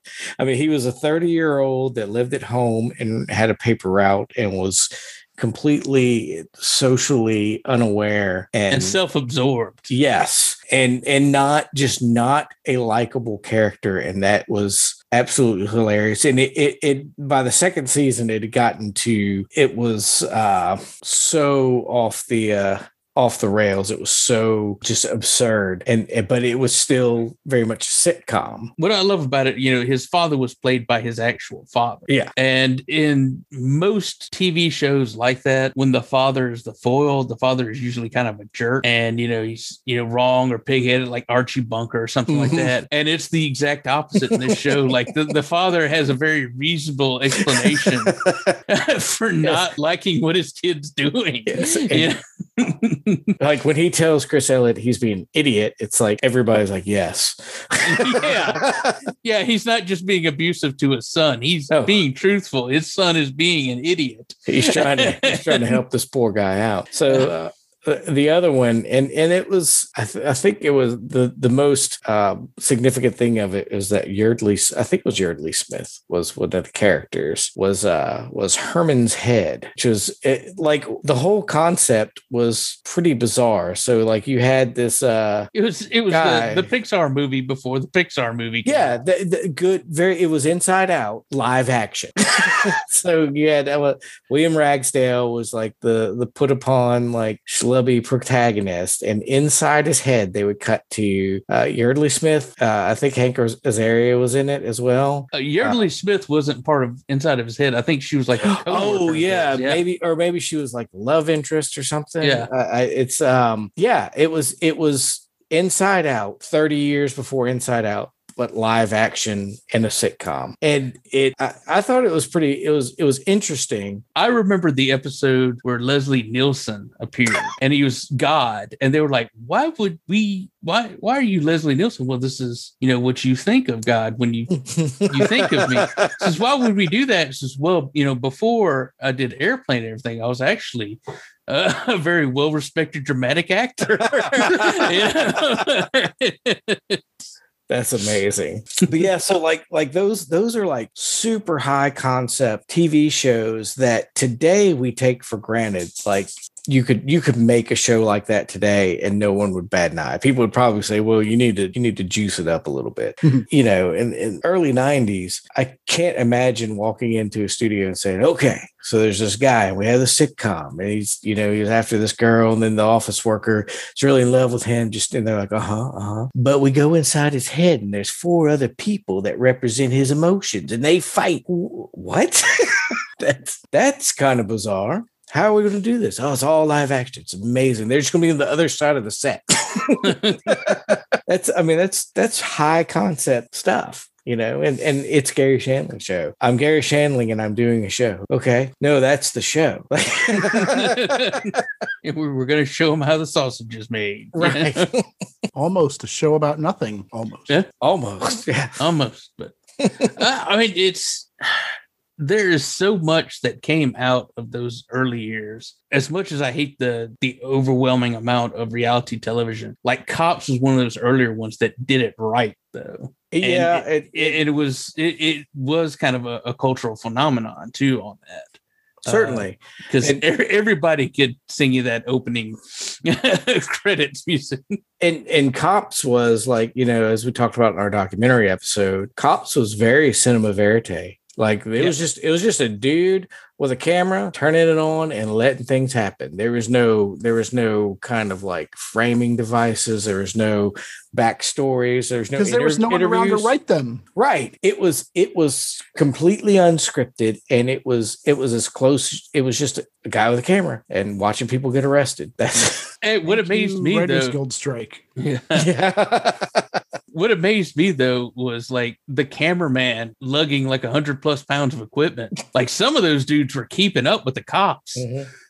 I mean, he was a 30 year old that lived at home and had a paper route and was completely socially unaware and, And self-absorbed. yes and and not just not a likable character and that was absolutely hilarious. And it, it it by the second season it had gotten to it was uh so off the uh off the rails it was so just absurd and and- but it was still very much a sitcom What I love about it, you know, his father was played by his actual father. Yeah. And in most TV shows like that, when the father is the foil, the father is usually kind of a jerk and, you know, he's, you know, wrong or pigheaded like Archie Bunker or something like Mhm. that. And it's the exact opposite in this show. Like the, the father has a very reasonable explanation for not liking what his kid's doing. Yes. You know? Like when he tells Chris Elliott he's being an idiot, it's like everybody's like, yes. Yeah. Yeah, he's not just being abusive to his son. He's No. being truthful. His son is being an idiot. he's trying to he's trying to help this poor guy out. So uh, the- the other one, and and it was I, th- I think it was the the most um, significant thing of it is that Yardley I think it was Yeardley Smith was one of the characters was uh was Herman's head, which was it, like the whole concept was pretty bizarre. So like you had this uh It was it was Guy. the, the Pixar movie before the Pixar movie. came Yeah, the, the good. Very. It was Inside Out live action. so you had uh, William Ragsdale was like the the put upon like schlubby protagonist, and inside his head they would cut to uh, Yeardley Smith. Uh, I think Hank Azaria was in it as well. Uh, Yeardley Smith wasn't part of inside of his head. I think she was like, oh of yeah, maybe or maybe she was like love interest or something. Yeah. Uh, it's um yeah, it was it was Inside Out, thirty years before Inside Out, but live action in a sitcom, and it I, I thought it was pretty. It was it was interesting. I remember the episode where Leslie Nielsen appeared and he was God. And they were like, why would we, why, why are you Leslie Nielsen? Well, this is, you know, what you think of God when you, you think of me. says, why would we do that? Says, well, you know, before I did airplane and everything, I was actually uh, a very well respected dramatic actor. That's amazing. but yeah, so like like those those are like super high concept TV shows that today we take for granted. Like you could you could make a show like that today and no one would bat an eye. People would probably say, "Well, you need to you need to juice it up a little bit." you know, in, in early '90s, I can't imagine walking into a studio and saying, "Okay, so there's this guy, and we have the sitcom, and he's you know he's after this girl, and then the office worker is really in love with him." Just and they're like, "Uh huh, uh huh." But we go inside his head, and there's four other people that represent his emotions, and they fight. What? that's that's kind of bizarre. How are we going to do this? Oh, it's all live action. It's amazing. They're just going to be on the other side of the set. that's, I mean, that's that's high concept stuff, you know. And and it's Gary Shandling show. I'm Gary Shandling, and I'm doing a show. Okay, no, that's the show. and we were going to show them how the sausage is made. right? Almost a show about nothing. Almost. Yeah. Almost. Yeah. almost but uh, i mean it's there is so much that came out of those early years as much as i hate the the overwhelming amount of reality television like cops was one of those earlier ones that did it right though Yeah. it, It, it, it was it, it was kind of a, a cultural phenomenon too on that certainly. Uh, because And- everybody could sing you that opening credits music and and cops was like you know as we talked about in our documentary episode cops was very cinema verite like it was just it was just a dude with a camera turning it on and letting things happen. There was no there was no kind of like framing devices. There was no backstories. There's no Because there was inter- no one around to write them. right. It was it was completely unscripted and it was it was as close it was just a guy with a camera and watching people get arrested. That's and what Thank amazed you, me Writers though. Guild strike. yeah what amazed me though was like the cameraman lugging like a hundred plus pounds of equipment. Like some of those dudes were keeping up with the cops. Mhm.